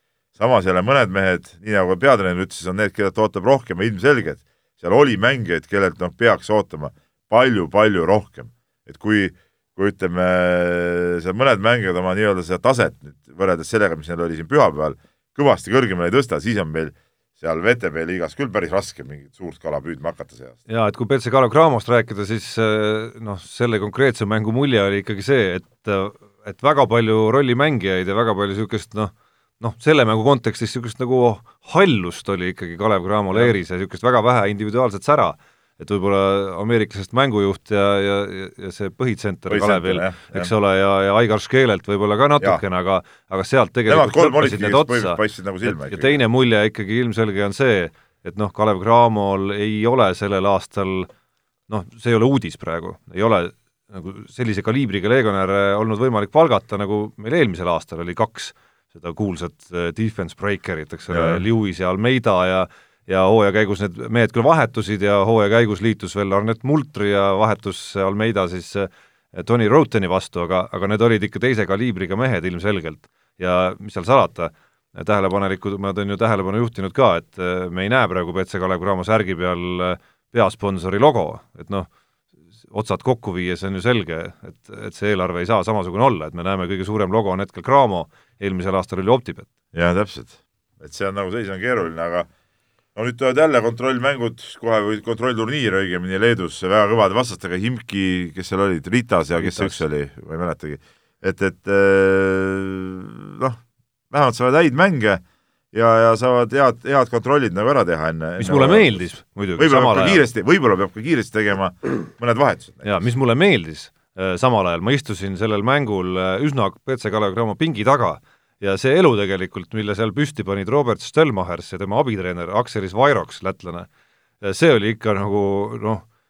samas jälle mõned mehed, nii nagu peatreener ütles, on need, ta ootab rohkem ja ilmselgelt seal oli mängijaid, kellelt noh, peaks ootama palju-palju rohkem. et kui, kui ütleme, seal mõned mängijad oma nii-öelda seda taset nüüd võrreldes sellega, mis neil oli siin pühapäeval, kõvasti kõrgemale ei tõsta, siis on meil seal VTB liigas küll päris raske mingit suurt kala püüdma hakata see aasta. jaa, et kui BC Kalev Cramost rääkida, siis eh, noh, selle konkreetse mängu mulje oli ikkagi see, et et väga palju rollimängijaid ja väga palju niisugust noh, noh, selle mängu kontekstis niisugust nagu hallust oli ikkagi Kalev Cramo leeris ja niisugust väga vähe individuaalset sära et võib-olla ameeriklasest mängujuht ja, ja, ja see põhitsenter Kalevil, eks jah. ole, ja, ja Aigar Škeelelt võib-olla ka natukene, aga aga sealt tegelikult lõppesid need otsa. Nagu silma, ja teine mulje ikkagi ilmselge on see, et noh, Kalev Cramol ei ole sellel aastal noh, see ei ole uudis praegu, ei ole nagu sellise kaliibriga legionäre olnud võimalik palgata, nagu meil eelmisel aastal oli kaks seda kuulsat eh, defense breaker'it, eks ole, Lewis ja Almeida ja ja hooaja käigus need mehed küll vahetusid ja hooaja käigus liitus veel Arnet Multri ja vahetus Almeida siis eh, Tony Roteni vastu, aga, aga need olid ikka teise kaliibriga mehed ilmselgelt. ja mis seal salata, tähelepanelikud, ma olen ju tähelepanu juhtinud ka, et eh, me ei näe praegu BC Kalev Cramo särgi peal eh, peasponsori logo, et noh, otsad kokku viies on ju selge, et, et see eelarve ei saa samasugune olla, et me näeme, kõige suurem logo on hetkel Cramo, eelmisel aastal oli Optibet. jaa, täpselt. et see on nagu, seis on keeruline, aga no nüüd tulevad jälle kontrollmängud kohe või kontrollturniir õigemini Leedus väga kõvade vastastega, Himki, kes seal olid, Ritas ja kes see üks oli, ma ei mäletagi. et, et äh, noh, vähemalt saavad häid mänge ja, ja saavad head, head kontrollid nagu ära teha enne. mis mulle meeldis muidugi. võib-olla peab ka kiiresti, võib-olla peab ka kiiresti tegema mõned vahetused. jaa, mis mulle meeldis äh, samal ajal, ma istusin sellel mängul äh, üsna BC Kalev Cramo pingi taga ja see elu tegelikult, mille seal püsti panid Robert Stelmachers ja tema abitreener Akselis Vairoks, lätlane, see oli ikka nagu noh,